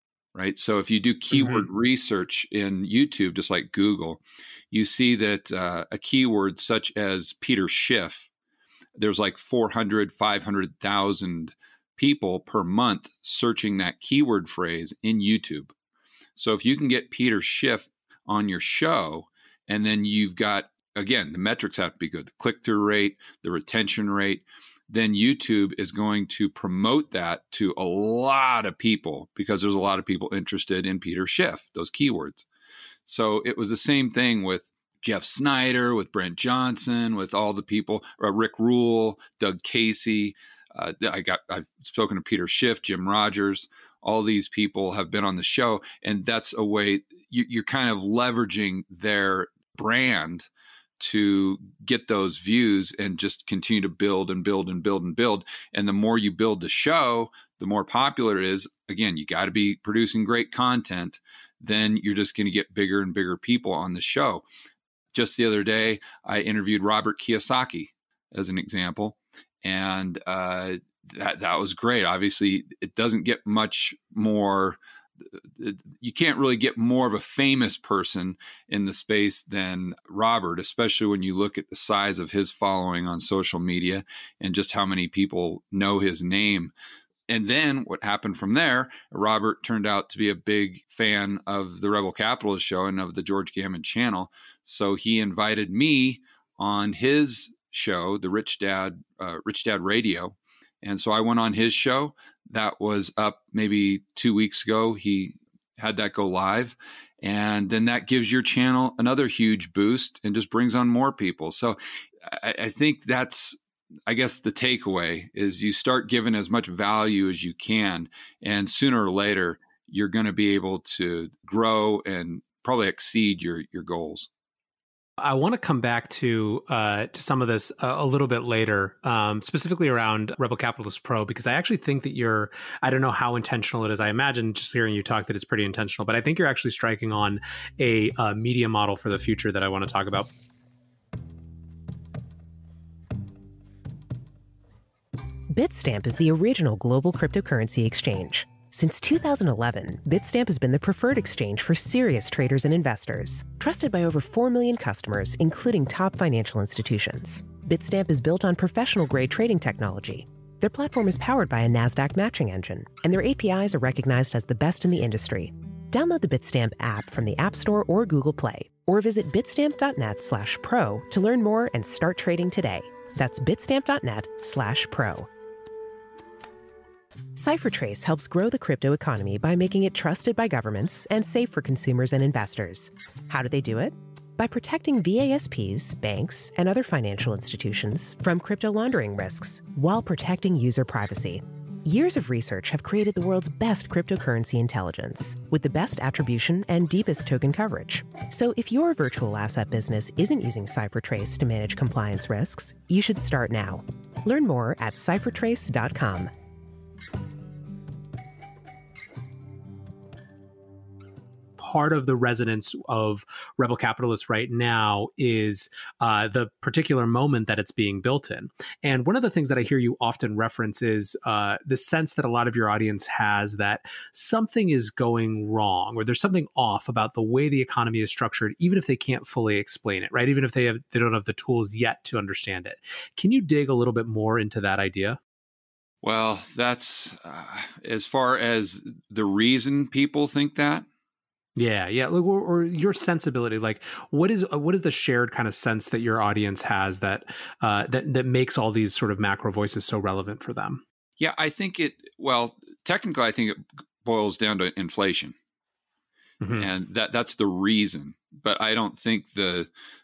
right? So if you do keyword mm-hmm. research in YouTube, just like Google, you see that uh, a keyword such as Peter Schiff, there's like 400, 500,000 people per month searching that keyword phrase in YouTube. So if you can get Peter Schiff on your show, and then you've got, again, the metrics have to be good the click through rate, the retention rate. Then YouTube is going to promote that to a lot of people because there's a lot of people interested in Peter Schiff, those keywords. So it was the same thing with Jeff Snyder, with Brent Johnson, with all the people, uh, Rick Rule, Doug Casey. Uh, I got I've spoken to Peter Schiff, Jim Rogers. All these people have been on the show, and that's a way you, you're kind of leveraging their brand to get those views and just continue to build and build and build and build. And the more you build the show, the more popular it is. Again, you got to be producing great content. Then you're just going to get bigger and bigger people on the show. Just the other day, I interviewed Robert Kiyosaki as an example, and uh, that that was great. Obviously, it doesn't get much more you can't really get more of a famous person in the space than Robert, especially when you look at the size of his following on social media and just how many people know his name. And then what happened from there, Robert turned out to be a big fan of the Rebel Capitalist show and of the George Gammon channel. So he invited me on his show, the Rich Dad, uh, Rich Dad Radio. And so I went on his show that was up maybe two weeks ago. He had that go live. And then that gives your channel another huge boost and just brings on more people. So I, I think that's I guess the takeaway is you start giving as much value as you can, and sooner or later you're going to be able to grow and probably exceed your your goals. I want to come back to uh, to some of this a, a little bit later, um, specifically around Rebel Capitalist Pro, because I actually think that you're. I don't know how intentional it is. I imagine just hearing you talk that it's pretty intentional, but I think you're actually striking on a, a media model for the future that I want to talk about. Bitstamp is the original global cryptocurrency exchange. Since 2011, Bitstamp has been the preferred exchange for serious traders and investors. Trusted by over 4 million customers, including top financial institutions. Bitstamp is built on professional grade trading technology. Their platform is powered by a NASDAQ matching engine, and their APIs are recognized as the best in the industry. Download the Bitstamp app from the App Store or Google Play, or visit bitstamp.net slash pro to learn more and start trading today. That's bitstamp.net slash pro. CipherTrace helps grow the crypto economy by making it trusted by governments and safe for consumers and investors. How do they do it? By protecting VASPs, banks, and other financial institutions from crypto laundering risks while protecting user privacy. Years of research have created the world's best cryptocurrency intelligence with the best attribution and deepest token coverage. So if your virtual asset business isn't using CipherTrace to manage compliance risks, you should start now. Learn more at ciphertrace.com. part of the resonance of rebel capitalists right now is uh, the particular moment that it's being built in. And one of the things that I hear you often reference is uh, the sense that a lot of your audience has that something is going wrong or there's something off about the way the economy is structured, even if they can't fully explain it, right? Even if they have they don't have the tools yet to understand it. Can you dig a little bit more into that idea? Well, that's uh, as far as the reason people think that. Yeah, yeah, or, or, your sensibility. Like, what is uh, what is the shared kind of sense that your audience has that uh, that that makes all these sort of macro voices so relevant for them? Yeah, I think it. Well, technically, I think it boils down to inflation, mm-hmm. and that that's the reason. But I don't think the